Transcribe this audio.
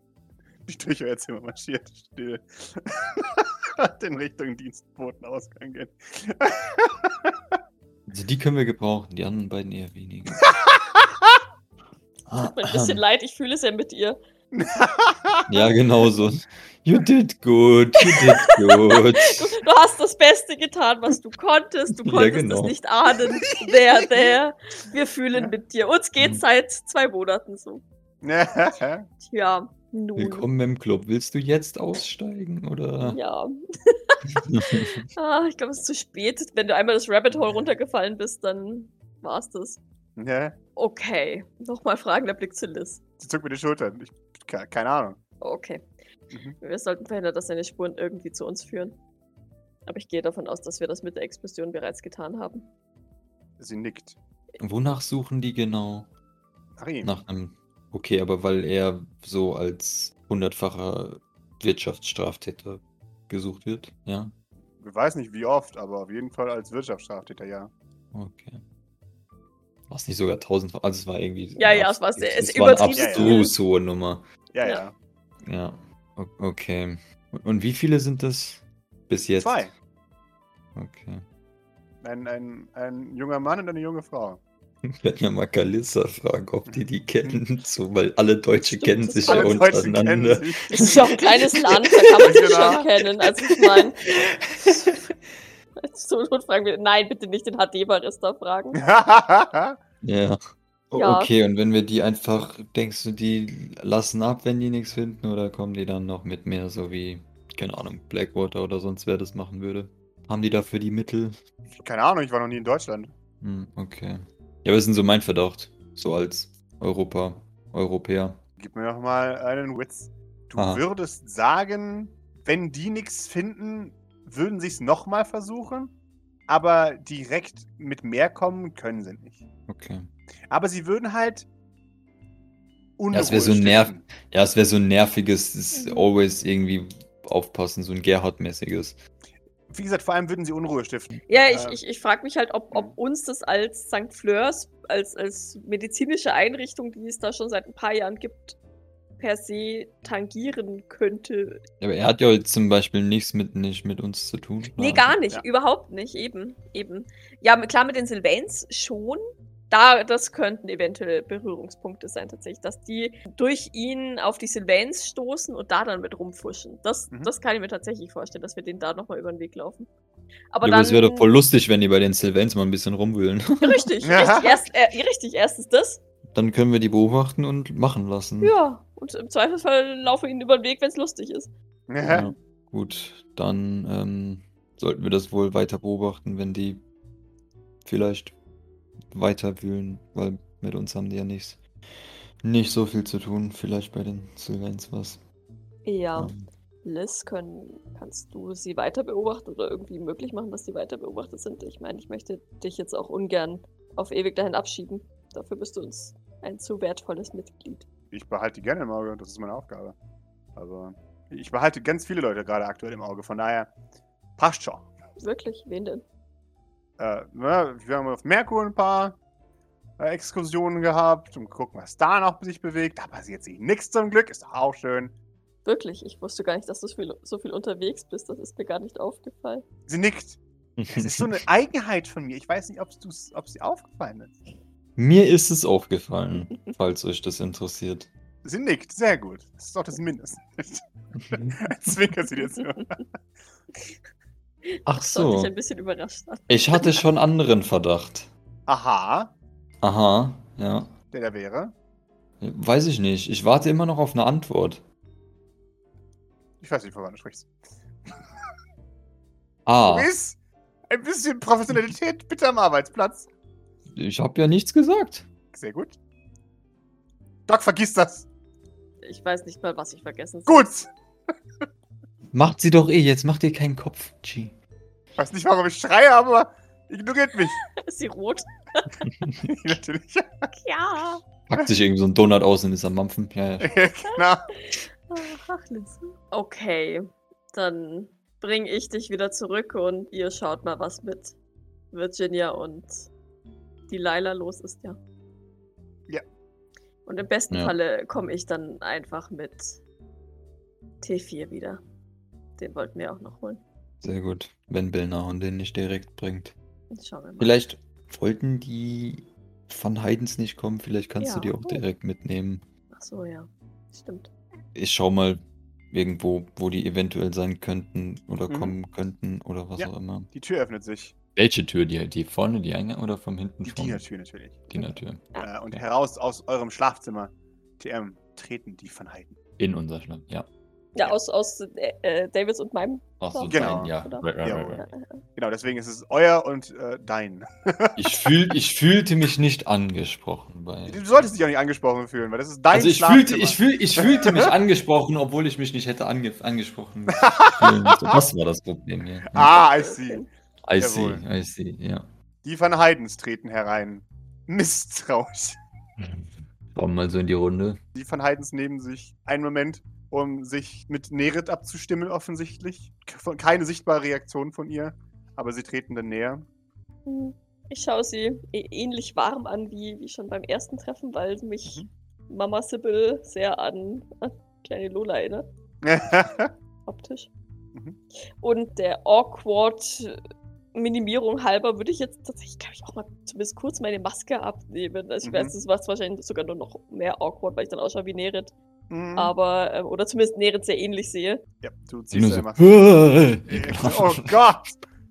Die durch euer Zimmer marschiert, still. in Richtung Dienstbotenausgang gehen. Also die können wir gebrauchen, die anderen beiden eher weniger. Tut mir ein bisschen leid, ich fühle sehr mit ihr. ja, genau so. You did good, you did good. Du, du hast das Beste getan, was du konntest. Du Ja, konntest genau. es nicht ahnen. There, there. Wir fühlen Ja. mit dir. Uns geht's Mhm. seit zwei Monaten so. Ne, Tja, nun. Willkommen im Club. Willst du jetzt aussteigen oder? Ja. Ah, ich glaube, es ist zu spät. Wenn du einmal das Rabbit Hole runtergefallen bist, dann war's das. ja, Ne? Okay. Nochmal fragender Blick zu Liz. sie zuckt mit den Schultern. Ich Ke- Keine Ahnung. Okay. Mhm. Wir sollten verhindern, dass seine Spuren irgendwie zu uns führen. Aber ich gehe davon aus, dass wir das mit der Explosion bereits getan haben. Sie nickt. Wonach suchen die genau? Nach ihm. Nach einem. Okay, aber weil er so als hundertfacher Wirtschaftsstraftäter gesucht wird, ja? Ich weiß nicht wie oft, aber auf jeden Fall als Wirtschaftsstraftäter, ja. Okay. War es nicht sogar tausendfach? Also es war irgendwie. Ja, ja, es war sehr- es es war eine übertrieben abstrus hohe Nummer. Ja, Ja. ja. Ja. O- Okay. Und wie viele sind das bis jetzt? Zwei. Okay. Ein, ein, ein junger Mann und eine junge Frau. Ich werde ja mal Kalissa fragen, ob die Mhm. die kennen, so, weil alle Deutsche Stimmt, kennen das sich ja Alle Alle Deutschen kennen untereinander. sie. Es ist ja auch ein kleines Land, da kann man sich Genau. schon kennen. Also ich meine. So gut fragen wir. Nein, bitte nicht den HD-Barista fragen. Ja. Ja. Okay, und wenn wir die einfach, denkst du, die lassen ab, wenn die nichts finden, oder kommen die dann noch mit mehr, so wie, keine Ahnung, Blackwater oder sonst wer das machen würde? Haben die dafür die Mittel? Keine Ahnung, ich war noch nie in Deutschland. Hm, okay. Ja, was ist denn so mein Verdacht? So als Europa, Europäer. Gib mir noch mal einen Witz. Du Aha. würdest sagen, wenn die nichts finden, würden sie es nochmal versuchen, aber direkt mit mehr kommen können sie nicht. Okay. Aber sie würden halt Unruhe das wär so stiften. nerv- Ja, es wäre so ein nerviges, es Mhm. ist always irgendwie aufpassen, so ein Gerhard-mäßiges. Wie gesagt, vor allem würden sie Unruhe stiften. Ja, ich, Ähm. ich, ich frage mich halt, ob, ob uns das als St. Fleurs, als, als medizinische Einrichtung, die es da schon seit ein paar Jahren gibt, per se tangieren könnte. Aber er hat ja jetzt zum Beispiel nichts mit, nicht mit uns zu tun. Nee, oder? gar nicht. Ja. Überhaupt nicht. Eben. Eben. Ja, mit- klar, mit den Sylvains schon. Da, das könnten eventuell Berührungspunkte sein, tatsächlich, dass die durch ihn auf die Sylvains stoßen und da dann mit rumfuschen. Das, Mhm. das kann ich mir tatsächlich vorstellen, dass wir denen da nochmal über den Weg laufen. Aber Aber ja, dann. aber es wäre doch voll lustig, wenn die bei den Sylvans mal ein bisschen rumwühlen. Richtig, Ja. richtig, erst, äh, richtig, erstens das. Dann können wir die beobachten und machen Mhm. lassen. Ja, und im Zweifelsfall laufen wir ihnen über den Weg, wenn es lustig ist. Ja, Gut, dann ähm, sollten wir das wohl weiter beobachten, wenn die vielleicht weiter wühlen, weil mit uns haben die ja nichts. Nicht so viel zu tun, vielleicht bei den Sylvans was. Ja, Ähm, Liz, können, kannst du sie weiter beobachten oder irgendwie möglich machen, dass sie weiter beobachtet sind? Ich meine, ich möchte dich jetzt auch ungern auf ewig dahin abschieben. Dafür bist du uns ein zu wertvolles Mitglied. Ich behalte die gerne im Auge, das ist meine Aufgabe. Aber ich behalte ganz viele Leute gerade aktuell im Auge, von daher passt schon. Wirklich, wen denn? Äh, ne, wir haben auf Merkur ein paar äh, Exkursionen gehabt, um gucken, was da noch sich bewegt. Da passiert sich nichts zum Glück, ist auch schön. Wirklich, ich wusste gar nicht, dass du so viel, so viel unterwegs bist. Das ist mir gar nicht aufgefallen. Sie nickt. Das ist so eine Eigenheit von mir. Ich weiß nicht, ob es sie aufgefallen ist. Mir ist es aufgefallen, falls euch das interessiert. Sie nickt, sehr gut. Das ist doch das Mindeste. Zwinkert sie dir zu. Ach Das hat so, mich ein bisschen überrascht. Hat. ich hatte schon anderen Verdacht. Aha, Aha, ja. der da wäre. Weiß ich nicht. Ich warte immer noch auf eine Antwort. Ich weiß nicht, von wann du sprichst. Ah, Luis, ein bisschen Professionalität bitte am Arbeitsplatz. ich habe ja nichts gesagt. Sehr gut. Doc, vergiss das. Ich weiß nicht mal, was ich vergessen soll. Gut. Macht sie doch eh, jetzt macht ihr keinen Kopf. G. Ich weiß nicht, warum ich schreie, aber ignoriert mich. Ist sie rot? Natürlich. Ja. Packt sich irgendwie so einen Donut aus und ist am Mampfen. Ja, ja. genau. Ach, Lisse. Okay, dann bringe ich dich wieder zurück und ihr schaut mal, was mit Virginia und Delilah los ist, ja. Ja. Und im besten Ja. Falle komme ich dann einfach mit T4 wieder. Den wollten wir auch noch holen. Sehr gut, wenn Billnahon den nicht direkt bringt. Jetzt schauen wir mal. Vielleicht wollten die Van Heidens nicht kommen, vielleicht kannst du Ja. die auch direkt mitnehmen. Ach so, ja. Stimmt. Ich schau mal irgendwo, wo die eventuell sein könnten oder Mhm. kommen könnten oder was Ja. auch immer. Die Tür öffnet sich. Welche Tür? Die, die vorne, die Eingang oder vom hinten? Die vom- Dienertür natürlich. Dienertür. Ja. Äh, und Okay. heraus aus eurem Schlafzimmer, TM, treten die Van Heiden. In unser Schlamm, ja. Ja, aus, aus äh, äh, Davids und meinem. Ach so, Genau. nein, ja. Oder? Right, right, Ja. right, right. Genau, deswegen ist es euer und äh, dein. Ich, fühl, ich fühlte mich nicht angesprochen. Bei, Du solltest dich auch nicht angesprochen fühlen, weil das ist dein also ich fühlte, ich, fühl, ich fühlte mich angesprochen, obwohl ich mich nicht hätte ange, angesprochen. fühlen müssen. das war das Problem hier. Ah, I see. I see, jawohl. I see, ja. Die Van Heidens treten herein. Misstrauisch. Komm mal so in die Runde. Die Van Heidens nehmen sich einen Moment, um sich mit Nerit abzustimmen, offensichtlich. Ke- Keine sichtbare Reaktion von ihr, aber sie treten dann näher. Hm. Ich schaue sie ä- ähnlich warm an wie, wie schon beim ersten Treffen, weil mich Mhm. Mama Sibyl sehr an an kleine Lola erinnert, optisch. Mhm. Und der awkward Minimierung halber würde ich jetzt tatsächlich, glaube ich, auch mal zumindest kurz meine Maske abnehmen. Also ich weiß, Mhm. das war wahrscheinlich sogar nur noch mehr awkward, weil ich dann ausschaue wie Nerit. Mhm. Aber, ähm, oder zumindest Nerit sehr ähnlich sehe. Ja, du Sie nur ziehst so, einfach. Oh oh Gott!